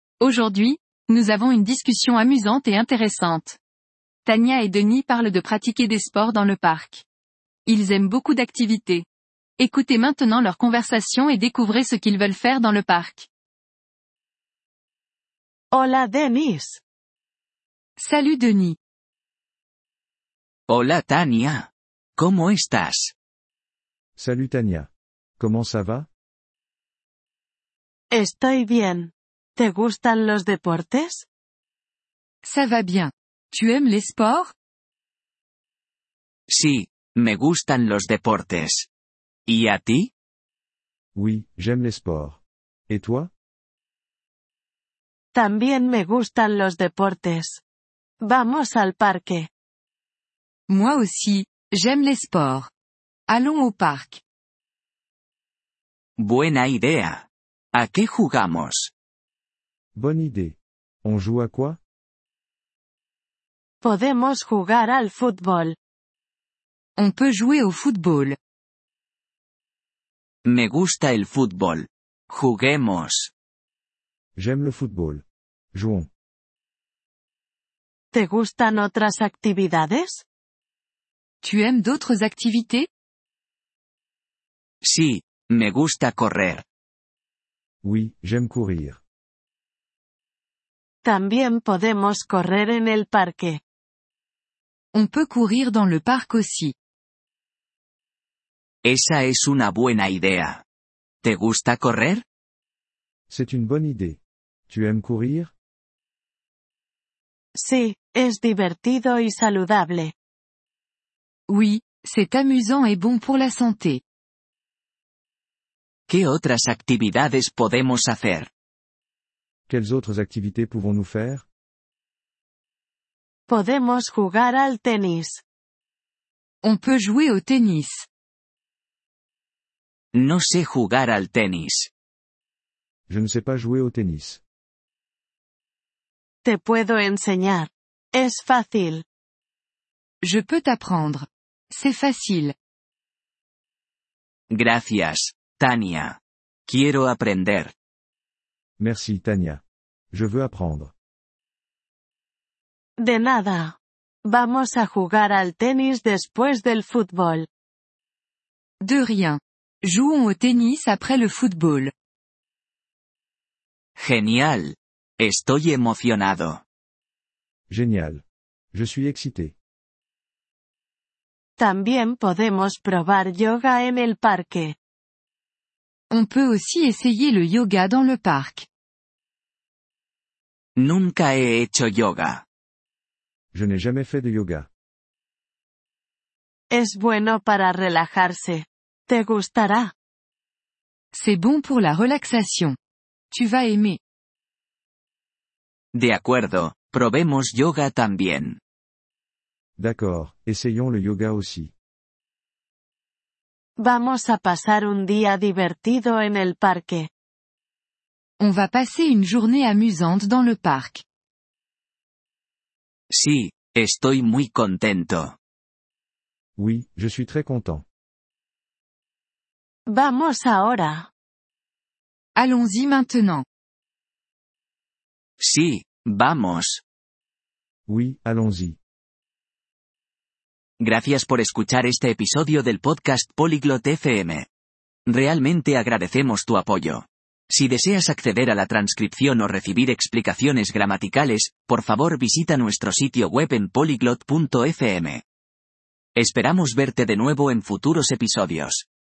Aujourd'hui, nous avons une discussion amusante et intéressante. Tania et Denis parlent de pratiquer des sports dans le parc. Ils aiment beaucoup d'activités. Écoutez maintenant leur conversation et découvrez ce qu'ils veulent faire dans le parc. Hola Dennis. Salut Denis. Hola Tania. ¿Cómo estás? Salut Tania. Comment ça va Estoy bien. ¿Te gustan los deportes? Ça va bien. Tu aimes les sports Sí, me gustan los deportes. ¿Y a ti? Oui, j'aime les sports. Et toi También me gustan los deportes. Vamos al parque. Moi aussi, j'aime les sports. Allons au parc. Buena idea. ¿A qué jugamos? Bonne idée. On joue à quoi Podemos jugar al fútbol. On peut jouer au football. Me gusta el fútbol. Juguemos. J'aime le football. Jouons. ¿Te gustan otras actividades? Tu aimes d'autres activités Sí, me gusta correr. Oui, j'aime courir. También podemos correr en el parque. On peut courir dans le parc aussi. Esa es una buena idea. ¿Te gusta correr? C'est une bonne idée. Tu aimes courir Sí, es divertido y saludable. Oui, c'est amusant et bon pour la santé. ¿Qué otras actividades podemos hacer? Quelles autres activités pouvons-nous faire Podemos jugar al tenis. On peut jouer au tennis. No sé jugar al tenis. Je ne sais pas jouer au tennis. Te puedo enseñar. Es fácil. Je peux t'apprendre. C'est facile. Gracias, Tania. Quiero aprender. Merci Tania. Je veux apprendre. De nada. Vamos a jugar al tenis después del fútbol. De rien. Jouons au tennis après le football. Genial. Estoy emocionado. Génial. Je suis excité. También podemos probar yoga en el parque. On peut aussi essayer le yoga dans le parc. Nunca he hecho yoga. Je n'ai jamais fait de yoga. Es bueno para relajarse. Te gustará. C'est bon pour la relaxation. Tu vas aimer. De acuerdo, probemos yoga también. D'accord, essayons le yoga aussi. Vamos a pasar un día divertido en el parque. On va passer une journée amusante dans le parc. Sí, estoy muy contento. Oui, je suis très content. Vamos ahora. Allons-y maintenant. Sí, vamos. Oui, allons-y. Gracias por escuchar este episodio del podcast Polyglot FM. Realmente agradecemos tu apoyo. Si deseas acceder a la transcripción o recibir explicaciones gramaticales, por favor visita nuestro sitio web en polyglot.fm. Esperamos verte de nuevo en futuros episodios.